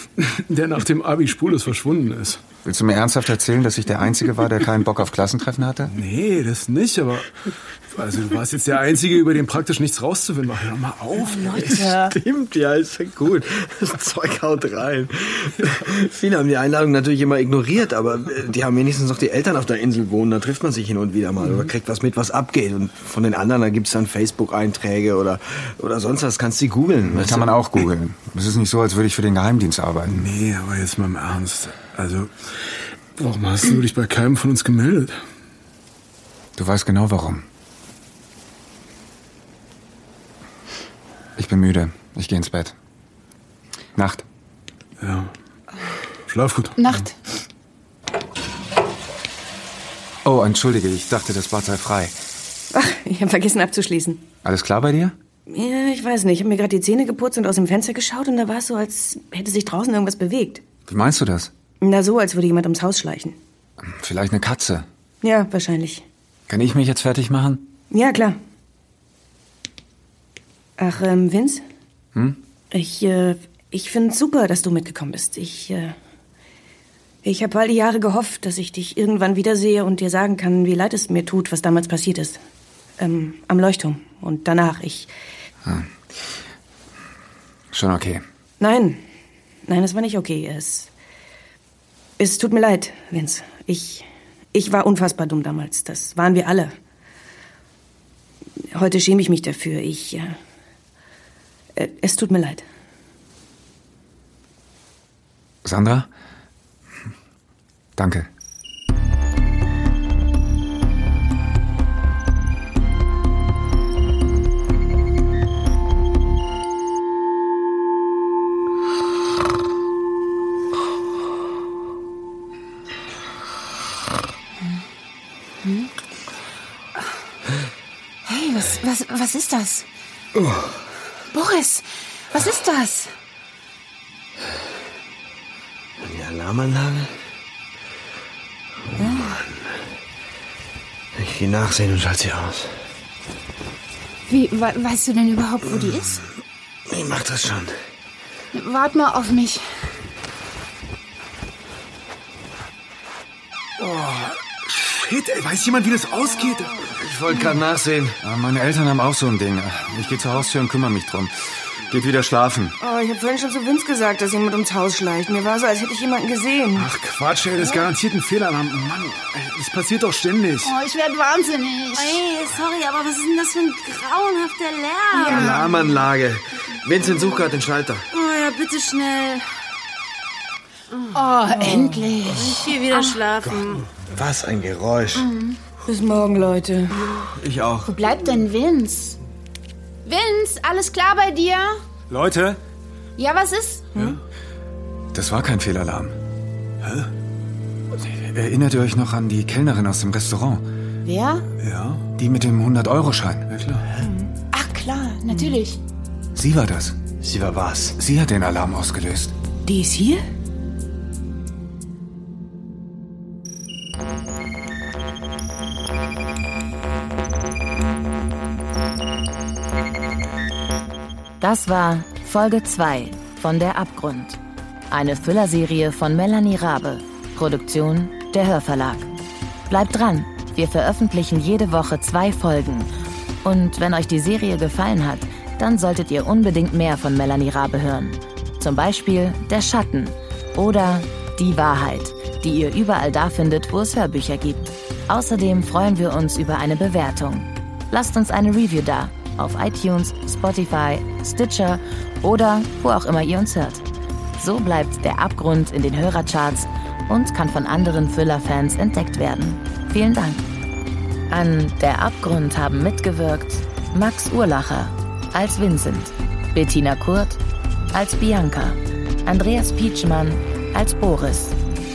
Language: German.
der- der nach dem Abi spurlos verschwunden ist. Willst du mir ernsthaft erzählen, dass ich der Einzige war, der keinen Bock auf Klassentreffen hatte? Nee, das nicht, aber also du warst jetzt der Einzige, über den praktisch nichts rauszufinden war. Hör mal auf. Stimmt, ja, ist ja gut. Das Zeug haut rein. Viele haben die Einladung natürlich immer ignoriert, aber äh, die haben wenigstens noch die Eltern auf der Insel wohnen. Da trifft man sich hin und wieder mal oder kriegt was mit, was abgeht. Und von den anderen, da gibt es dann Facebook-Einträge oder, oder sonst was. Kannst du die googeln. Das weißt kann man du? auch googeln. Es ist nicht so, als würde ich für den Geheimdienst arbeiten. Nee, aber jetzt mal im Ernst. Also, warum hast du dich bei keinem von uns gemeldet? Du weißt genau warum. Ich bin müde. Ich gehe ins Bett. Nacht. Ja. Schlaf gut. Nacht. Oh, entschuldige, ich dachte, das Bad sei frei. Ach, ich habe vergessen abzuschließen. Alles klar bei dir? Ja, ich weiß nicht. Ich habe mir gerade die Zähne geputzt und aus dem Fenster geschaut und da war es so, als hätte sich draußen irgendwas bewegt. Wie meinst du das? Na, so, als würde jemand ums Haus schleichen. Vielleicht eine Katze. Ja, wahrscheinlich. Kann ich mich jetzt fertig machen? Ja, klar. Ach, ähm, Vince? Hm? Ich, äh, ich finde super, dass du mitgekommen bist. Ich, äh, ich habe all die Jahre gehofft, dass ich dich irgendwann wiedersehe und dir sagen kann, wie leid es mir tut, was damals passiert ist. Ähm, am Leuchtturm. Und danach, ich. Schon okay. Nein. Nein, es war nicht okay. Es. Es tut mir leid, Vince. Ich. Ich war unfassbar dumm damals. Das waren wir alle. Heute schäme ich mich dafür. Ich. Äh, äh, es tut mir leid. Sandra? Danke. Hey, was, was, was ist das? Oh. Boris, was ist das? Die Alarmanlage? Oh Mann. Ich gehe nachsehen und schalte sie aus. Wie, we weißt du denn überhaupt, wo die ist? Ich mach das schon. Wart mal auf mich. Shit, ey, weiß jemand, wie das ausgeht? Ich wollte gerade nachsehen. Meine Eltern haben auch so ein Ding. Ich gehe zur Haustür und kümmere mich drum. Geht wieder schlafen. Oh, ich habe vorhin schon zu Vince gesagt, dass jemand ums Haus schleicht. Mir war so, als hätte ich jemanden gesehen. Ach, Quatsch, ey, das ist garantiert ein Fehlalarm. Mann, ey, das passiert doch ständig. Oh, ich werde wahnsinnig. Ey, sorry, aber was ist denn das für ein grauenhafter Lärm? Alarmanlage. Vincent sucht gerade den Schalter. Oh ja, bitte schnell. Oh, endlich. Ich will wieder schlafen. Was ein Geräusch. Bis morgen, Leute. Ich auch. Wo bleibt denn Vince? Vince, alles klar bei dir? Leute? Ja, was ist? Das war kein Fehlalarm. Hä? Erinnert ihr euch noch an die Kellnerin aus dem Restaurant? Wer? Ja. Die mit dem 100-Euro-Schein? Ja, klar. Ach klar, Ah, natürlich. Sie war das. Sie war was? Sie hat den Alarm ausgelöst. Die ist hier? Das war Folge 2 von Der Abgrund. Eine Thriller-Serie von Melanie Rabe. Produktion der Hörverlag. Bleibt dran Wir veröffentlichen jede Woche zwei Folgen. Und wenn euch die Serie gefallen hat, dann solltet ihr unbedingt mehr von Melanie Rabe hören. Zum Beispiel Der Schatten oder Die Wahrheit, die ihr überall da findet, wo es Hörbücher gibt. Außerdem freuen wir uns über eine Bewertung. Lasst uns eine Review da auf iTunes, Spotify, Stitcher oder wo auch immer ihr uns hört. So bleibt der Abgrund in den Hörercharts und kann von anderen Thriller-Fans entdeckt werden. Vielen Dank. An Der Abgrund haben mitgewirkt Max Urlacher als Vincent, Bettina Kurt als Bianca, Andreas Pietschmann als Boris,